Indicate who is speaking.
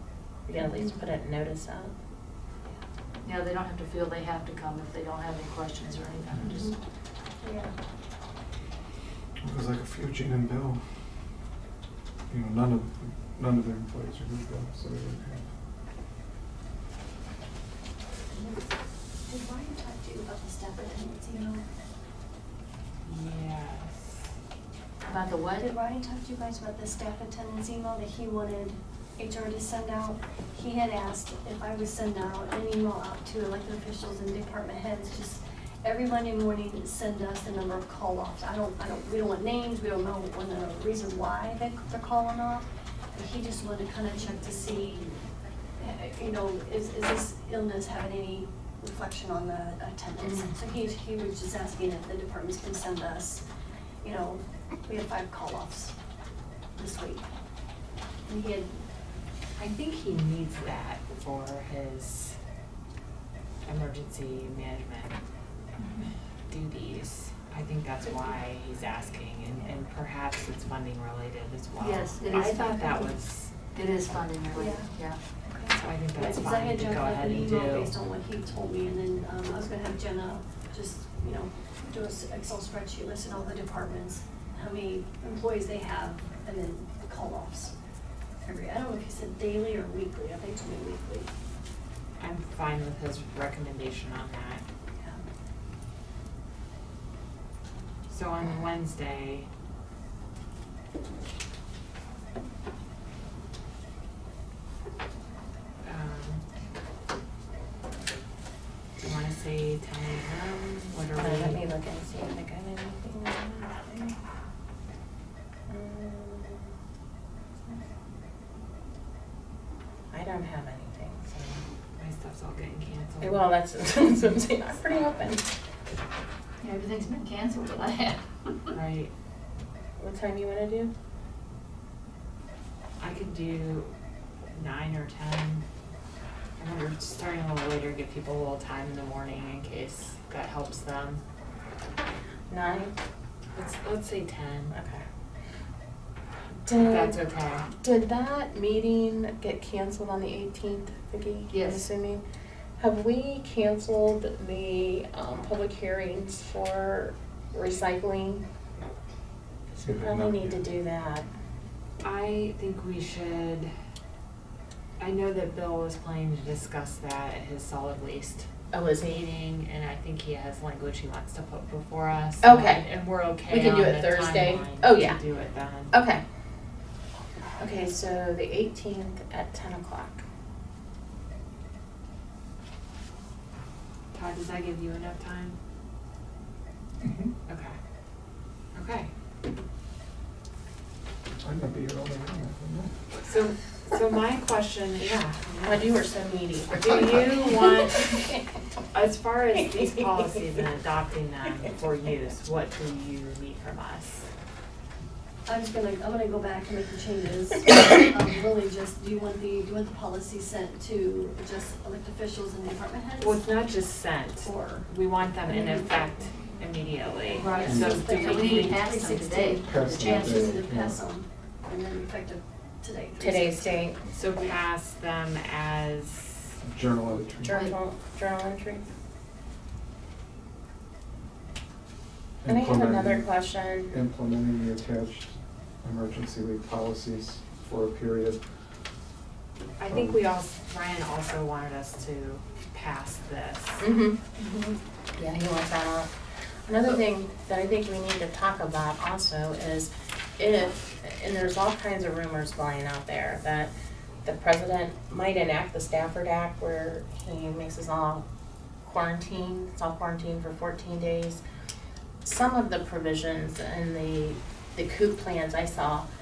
Speaker 1: You can at least put a notice out.
Speaker 2: Yeah, they don't have to feel they have to come if they don't have any questions or anything, just.
Speaker 1: Yeah.
Speaker 3: It was like a few Gene and Bill. You know, none of none of their employees are good though, so they didn't have.
Speaker 4: Did Ryan talk to you about the step attendance email?
Speaker 5: yes.
Speaker 2: About the what?
Speaker 4: Did Ryan talk to you guys about the staff attendance email that he wanted HR to send out? He had asked if I would send out an email out to elected officials and department heads, just every Monday morning, send us the number of call-offs. I don't, I don't, we don't want names, we don't know when the reason why they- they're calling off. But he just wanted to kind of check to see, eh, you know, is, is this illness having any reflection on the attendance?
Speaker 2: Mhm.
Speaker 4: So he, he was just asking if the departments can send us you know, we had five call-offs this week. And he had,
Speaker 5: I think he needs that for his emergency management Mm-hmm. duties. I think that's why he's asking, and, and perhaps it's funding related as well.
Speaker 2: Yes, it
Speaker 5: I
Speaker 2: is
Speaker 5: thought that
Speaker 2: funding.
Speaker 5: was,
Speaker 2: It is funding related, yeah.
Speaker 5: so I think that's
Speaker 4: because I
Speaker 5: fine
Speaker 4: had
Speaker 5: to go
Speaker 4: Jenna
Speaker 5: ahead and do.
Speaker 4: an email based on what he told me, and then, um, I was gonna have Jenna just, you know, do an Excel spreadsheet, listing all the departments, how many employees they have, and then the call-offs. Every, I don't know if he said daily or weekly, I think it's only weekly.
Speaker 5: I'm fine with his recommendation on that.
Speaker 4: Yeah.
Speaker 5: So on Wednesday. um, Do you wanna say ten AM, what
Speaker 1: Uh,
Speaker 5: are
Speaker 1: Let me
Speaker 5: we,
Speaker 1: look and see if I got anything. on there. Um, I don't have anything, so.
Speaker 5: my stuff's all getting canceled.
Speaker 1: Eh, Well, that's, that's what I'm saying, I'm pretty open.
Speaker 2: Yeah, everything's been canceled that I have.
Speaker 5: Right,
Speaker 1: What time you wanna do?
Speaker 5: I could do nine or ten. I remember starting a little later, give people a little time in the morning in case that helps them.
Speaker 1: Nine?
Speaker 5: Let's, let's say ten,
Speaker 1: Okay.
Speaker 5: if
Speaker 1: Did-
Speaker 5: that's okay.
Speaker 1: Did that meeting get canceled on the eighteenth, Vicki?
Speaker 2: Yes.
Speaker 1: I'm assuming. Have we canceled the um, public hearings for recycling?
Speaker 3: See,
Speaker 1: We
Speaker 3: they're
Speaker 1: probably
Speaker 3: not
Speaker 1: need to
Speaker 3: here.
Speaker 1: do that.
Speaker 5: I think we should, I know that Bill was planning to discuss that at his solid waste
Speaker 1: Oh, is he?
Speaker 5: meeting, and I think he has language he wants to put before us.
Speaker 1: Okay.
Speaker 5: And we're okay
Speaker 1: We can do
Speaker 5: on
Speaker 1: it
Speaker 5: the
Speaker 1: Thursday.
Speaker 5: timeline
Speaker 1: Oh,
Speaker 5: to
Speaker 1: yeah. Oh.
Speaker 5: do it then.
Speaker 1: Okay. Okay, so the eighteenth at ten o'clock.
Speaker 5: Todd, does that give you enough time?
Speaker 3: Mhm.
Speaker 5: Okay. Okay,
Speaker 3: I'd not be here all day long, I don't know.
Speaker 5: so, so my question, yeah.
Speaker 1: Why do you are so needy?
Speaker 5: Do you want, as far as these policies and adopting them for use, what do you need from us?
Speaker 4: I'm just gonna, I'm gonna go back and make the changes. Um, Really just, do you want the, do you want the policy sent to just elected officials and department heads?
Speaker 5: Well, it's not just sent.
Speaker 4: Or?
Speaker 5: We want them in effect immediately.
Speaker 2: Right.
Speaker 5: So
Speaker 4: Just
Speaker 5: do
Speaker 4: the
Speaker 5: we
Speaker 2: uh, We
Speaker 5: need,
Speaker 2: passed them today, the
Speaker 3: Passed them
Speaker 4: Yeah, she
Speaker 2: chances.
Speaker 4: said to
Speaker 3: Yeah.
Speaker 4: pass them, and then effective today.
Speaker 1: Today's date,
Speaker 5: so pass them as,
Speaker 3: Journal entry.
Speaker 1: journal, journal entry. And I have
Speaker 3: Implementing-
Speaker 1: another question.
Speaker 3: Implementing the attached emergency leave policies for a period.
Speaker 5: I think we all, Ryan also wanted us to pass this.
Speaker 1: Mm-hmm. Yeah, he wants that out. Another thing that I think we need to talk about also is if, and there's all kinds of rumors flying out there, that the president might enact the Stafford Act where he makes us all quarantine, self-quarantine for fourteen days. Some of the provisions in the, the COOP plans I saw